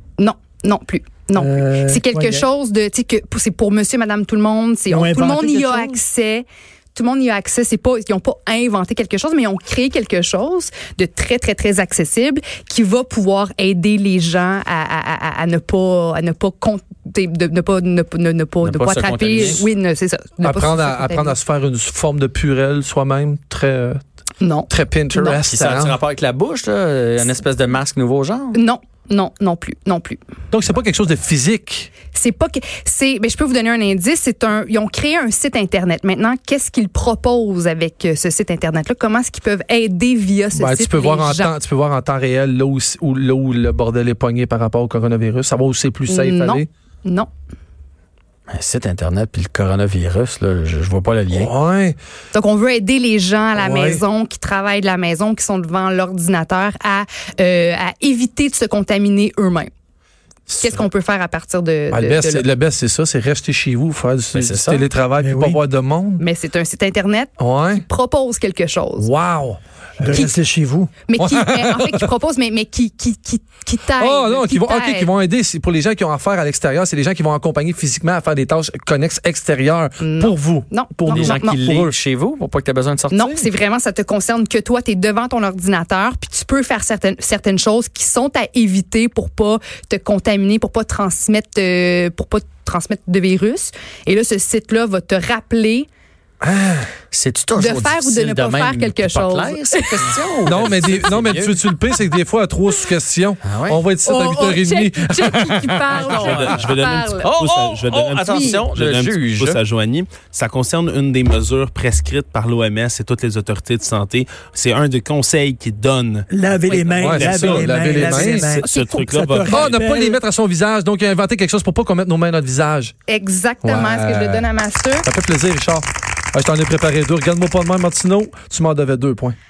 Non, non plus. Non plus. Euh, C'est quelque ouais, chose de, tu sais, que pour- c'est pour monsieur, madame, tout le monde. C'est, Ils ont on- tout le inventé monde y quelque a chose? accès. Tout le monde y a accès. C'est pas, ils n'ont pas inventé quelque chose, mais ils ont créé quelque chose de très, très, très accessible qui va pouvoir aider les gens à, à- à- à ne pas, à ne pas con- de, de- ne pas, ne, ne- ne pas, Ne ne pas pas se attraper. contaminer. Oui, ne- c'est ça. Ne pas Apprendre, se à, apprendre à se faire une forme de purelle soi-même, très, euh, contaminer. Non. très Pinterest. Puis ça a hein? un rapport avec la bouche, là? Une espèce de masque nouveau genre? Non. Non, non plus, non plus. Donc, c'est pas quelque chose de physique. C'est pas que c'est mais je peux vous donner un indice, c'est un ils ont créé un site internet. Maintenant, qu'est-ce qu'ils proposent avec euh, ce site internet là Comment est-ce qu'ils peuvent aider via ce Ben, site tu, peux les voir en gens? temps, tu peux voir en temps réel là où, c- où- là où le bordel est pogné par rapport au coronavirus. Savoir où c'est plus safe Non. aller. Non. Un site Internet puis le coronavirus, là, je, je vois pas le lien. Ouais. Donc on veut aider les gens à la Ouais. maison qui travaillent de la maison, qui sont devant l'ordinateur à euh, à éviter de se contaminer eux-mêmes. Qu'est-ce qu'on peut faire à partir de, Ben, de- le, best, de là? c'est- le best, c'est ça, c'est rester chez vous, faire du, Ben, c'est du ça. télétravail, puis pas voir de monde. Mais c'est un site internet Ouais. propose quelque chose, Wow. De Qui- rester chez vous. mais qui mais en fait qui propose mais mais qui qui qui qui t'aide. Oh non, qui vont, ok, t'aide. qui vont aider. C'est pour les gens qui ont affaire à l'extérieur, c'est les gens qui vont accompagner physiquement à faire des tâches connexes extérieures pour vous. Non, pour non, des Les non, gens non. qui livrent chez vous pour pas que tu aies besoin de sortir? Non, c'est vraiment, ça te concerne que toi, tu es devant ton ordinateur, puis tu peux faire certaines, certaines choses qui sont à éviter pour pas te contaminer, pour pas transmettre, euh, pour pas transmettre de virus. Et là, ce site-là va te rappeler. C'est-tu toujours De faire ou de difficile ne pas même, faire quelque c'est pas chose? clair, cette question? Non, mais, des- non, mais mieux. tu, tu le pire, c'est que des fois, à trois sous-questions, Ah ouais? on va être ici à Oh, oh, 8h30. check, check qui qui parle. Non, check euh, qui je vais donner un parle. petit Oh, pouce à- oh, je vais donner oh, un petit- attention, Je vais le donner un petit juge. pouce à Joanie. Ça concerne une des mesures prescrites par l'OMS et toutes les autorités de santé. C'est un des conseils qu'ils donnent. Ah, Laver les mains, ouais, laver, c'est ça, les laver mains les laver les mains. mains. Ce Ok, faut que truc-là ça te va- Ah, rappelle. ne pas les mettre à son visage. Donc, il a inventé quelque chose pour pas qu'on mette nos mains à notre visage. Exactement Ouais. ce que je le donne à Master. Ça fait plaisir, Richard. Ah, je t'en ai préparé deux. Regarde-moi pas de main, Martino. Tu m'en devais deux points.